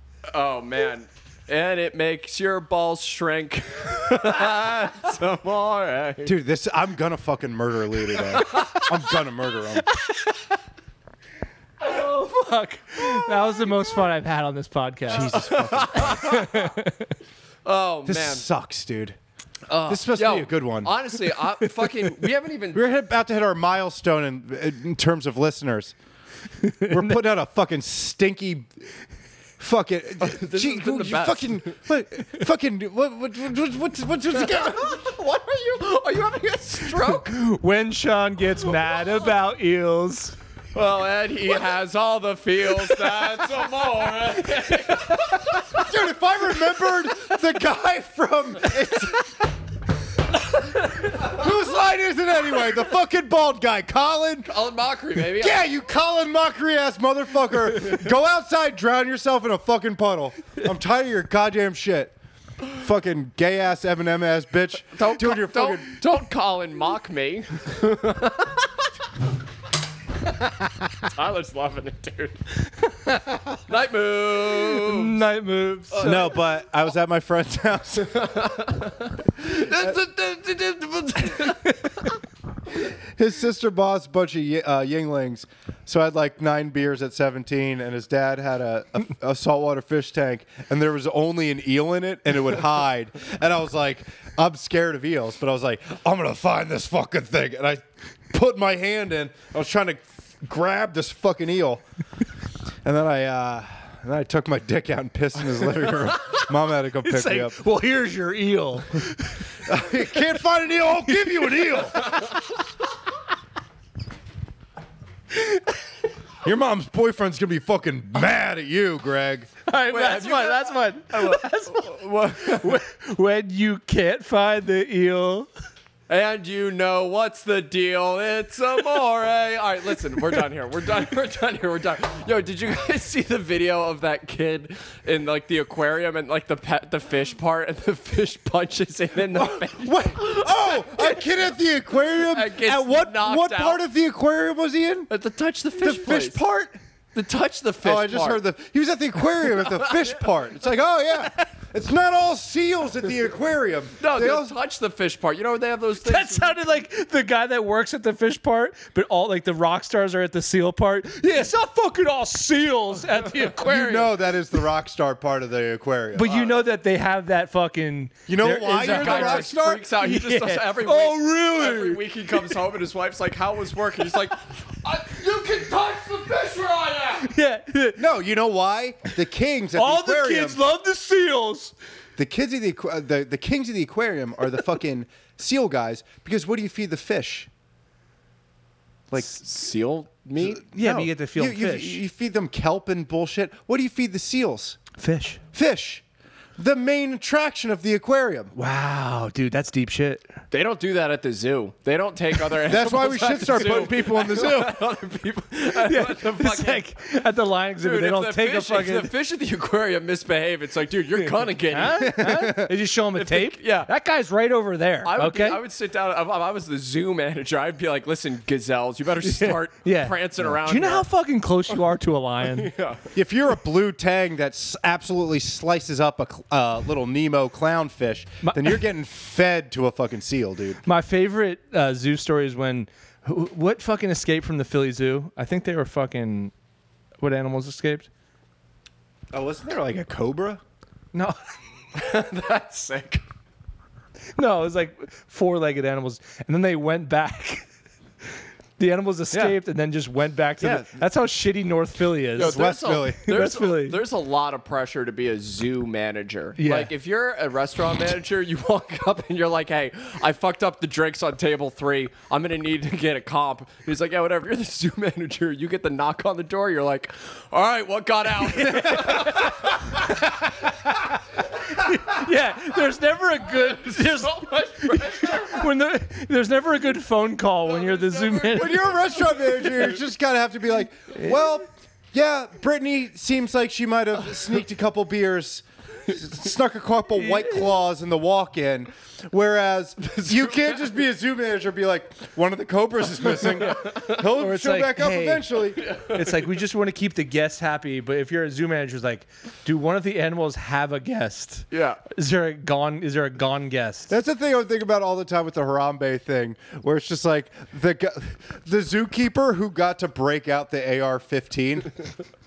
Oh man. And it makes your balls shrink. That's a moray. Dude, this I'm gonna fucking murder Lou today. I'm gonna murder him. Oh fuck! That was the most fun I've had on this podcast. Jesus fucking Oh This man. Uh, sucks, dude. this is supposed Yo, to be a good one. Honestly, I fucking we haven't even We're hit, about to hit our milestone in, in terms of listeners. We're putting out a fucking stinky. Fucking, gee, has been you the best. fucking, what, fucking, what, what, what, what, what's, what's, What are you? Are you having a stroke? When Sean gets mad about eels, well, and he has all the feels. That's a moray. dude? If I remembered the guy from, it's, whose line is it anyway? The fucking bald guy, Colin. All in mockery, baby. Yeah, you Colin Mockery ass motherfucker. Go outside, drown yourself in a fucking puddle. I'm tired of your goddamn shit. Fucking gay ass Eminem ass bitch. Don't doing ca- your don't, fucking. don't call and mock me. Tyler's loving it, dude. Night move. night moves. No, but I was at my friend's house. His sister bought a bunch of y- uh, Yinglings, so I had like nine beers at 17, and his dad had a, a, a saltwater fish tank, and there was only an eel in it, and it would hide. And I was like, I'm scared of eels, but I was like, I'm gonna find this fucking thing, and I put my hand in. I was trying to grab this fucking eel, and then I. Uh, and then I took my dick out and pissed in his living room. Mom had to come pick me up. well, here's your eel. You can't find an eel. I'll give you an eel. Your mom's boyfriend's gonna be fucking mad at you, Greg. right, that's one. That's one. When you can't find the eel, And you know what's the deal? It's amore. All right, listen, we're done here. We're done. We're done here. We're done. Yo, did you guys see the video of that kid in like the aquarium and like the pet, the fish part, and the fish punches him in the face? What? Oh, a kid at the aquarium. That gets At what? knocked What out. part of the aquarium was he in? At the touch the The fish. fish part. part. The touch the fish. Oh, I just part. heard the. He was at the aquarium at the fish part. It's like, oh yeah, it's not all seals at the aquarium. No, They they all- don't touch the fish part. You know they have those things. that sounded like the guy that works at the fish part, but all like the rock stars are at the seal part. Yeah, it's not fucking all seals at the aquarium. you know uh, that is the rock star part of the aquarium. but you know that they have that fucking. You know there why is you're a the guy guy- rock just star? freaks out. He just does Yeah. every week. Oh, really? Every week he comes home and his wife's like, "How was work?" And he's like, I, "You can touch the fish where I am." Yeah. No, you know why? The kings at All the the aquarium. kids love the seals. the kids of the, aqu- uh, the the kings of the aquarium are the fucking seal guys because what do you feed the fish? Like Seal meat. Yeah, no. but you get to feel you, you- fish. You, feed them kelp and bullshit. What do you feed the seals? Fish. Fish. The main attraction of the aquarium. Wow, dude, that's deep shit. They don't do that at the zoo. They don't take other. That's why we animals at should the start zoo. putting people in the zoo. other people. Yeah, Yeah, it's like at the lion exhibit, dude, they if don't the take fish, a fucking. If the fish at the aquarium misbehave, it's like, dude, you're gonna get. eaten. Huh? Huh? They just show him a they- tape. yeah. that guy's right over there. I would, be- okay, I would sit down. If I was the zoo manager, I'd be like, "Listen, gazelles, you better start Yeah. prancing around." Do you know here." how fucking close you are to a lion? If you're a blue tang that s- absolutely slices up a cl- uh, little Nemo clownfish, then you're getting fed to a fucking seal, dude. My favorite uh, zoo story is when wh- what fucking escaped from the Philly Zoo? I think they were fucking what animals escaped? Oh, wasn't there like a cobra? No, that's sick. no, it was like four-legged animals, and then they went back. The animals escaped and then just went back to. Yeah. The, that's how shitty North Philly is. Yo, It's West there's a- Philly. There's, West a, Philly. there's a lot of pressure to be a zoo manager. Yeah. Like if you're a restaurant manager, you walk up and you're like, "Hey, I fucked up the drinks on table three. I'm gonna need to get a comp." He's like, "Yeah, whatever. You're the zoo manager. You get the knock on the door. You're like, all right, what got out?" Yeah, there's never a good there's when the there's never a good phone call when you're the there's Zoom never- manager. When you're a restaurant manager, you just kind of have to be like, well, yeah, Brittany seems like she might have sneaked a couple beers, s- snuck a couple white claws in the walk in. Whereas you can't just be a zoo manager and be like, one of the cobras is missing. He'll it's show like, back up hey. eventually. It's like we just want to keep the guests happy, but if you're a Zoom manager, it's like, do one of the animals have a guest? yeah. Is there a gone? Is there a gone guest? That's the thing I would think about all the time with the Harambe thing, where it's just like the gu- the zookeeper who got to break out the AR-15.